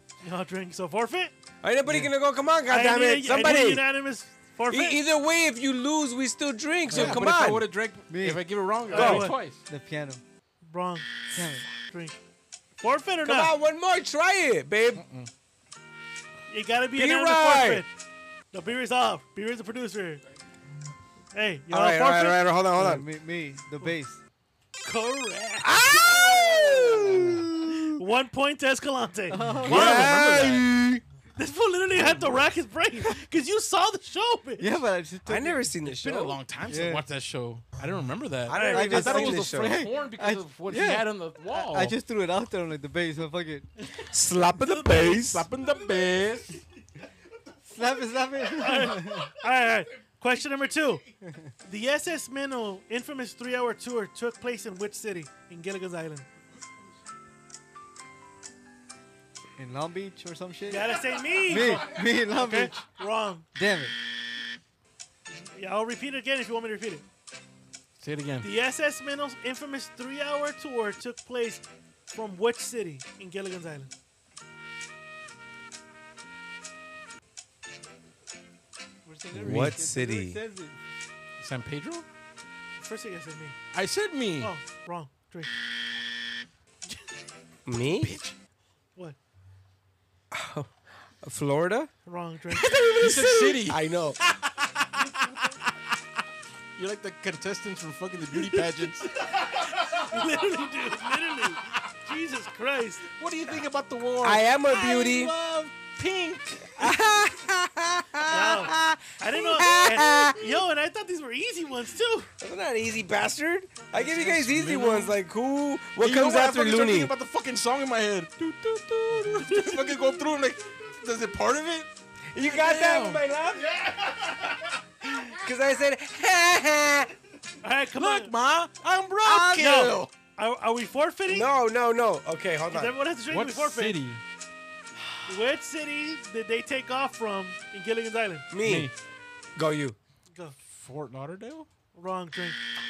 Y'all drink. So forfeit. Ain't nobody gonna go. Come on, I goddamn need a- I it! need a Somebody. unanimous forfeit. E- either way, if you lose, we still drink. So Yeah, come but If I on. would have drank, Me. if I give it wrong, Go. I would twice. The piano. Wrong Damn it. drink. Forfeit or Come not? on, one more. Try it, babe. You gotta be Be an animal right. forfeit. No, be resolved. Be is the producer. Hey, y'all All right, all right, forfeit. all right. Hold on, hold Yeah, on. Me, me, the bass. Correct. Ah! One point to Escalante. Uh-huh. Yeah. This fool literally had to rack his brain because you saw the show. Bitch. Yeah, but I just took I never seen this It's been a show. long time since Yeah. I watched that show. I didn't remember that. I don't I even just thought seen it this was the show. French horn I- because of what yeah. he had on the wall. I just threw it out there on like the bass. So fuck it. Slap of the bass. slapping the bass. Slap it, slap it. All right, all right. Question number two. The SS Minnow infamous three hour tour took place in which city? In Gilligan's Island. In Long Beach or some shit. Gotta say me. Me, me in Long Okay, Beach. wrong. Damn it. Yeah, I'll repeat it again if you want me to repeat it. Say it again. The SS Minnow's infamous three hour tour took place from which city in Gilligan's Island? What It city? literally says it. San Pedro. First thing I said me. I said me. Oh, wrong. Drink. Me? What? Florida? Wrong drink. You said city. I know. You're like the contestants from fucking the beauty pageants. literally, dude. Literally. Jesus Christ. what do you think about the war? I am a beauty. love pink. Wow. I didn't know. and- yo, and I thought these were easy ones too. That's not easy, bastard. I give you guys easy ones. Like who? What You know comes I after fucking started thinking Looney? about the fucking song in my head. Do, do, do, do. fucking go through and like, does it part of it? You got that Damn. with my laugh? Because I said, ha All right, come Look, on. ma, I'm Yo, roadkill. are, are we ha. forfeiting? No, no, no. Okay, hold Does on. everyone has to drink we forfeit? Which city did they take off from in Gilligan's Island? Me. Me. Go you. Go. Fort Lauderdale. Wrong drink.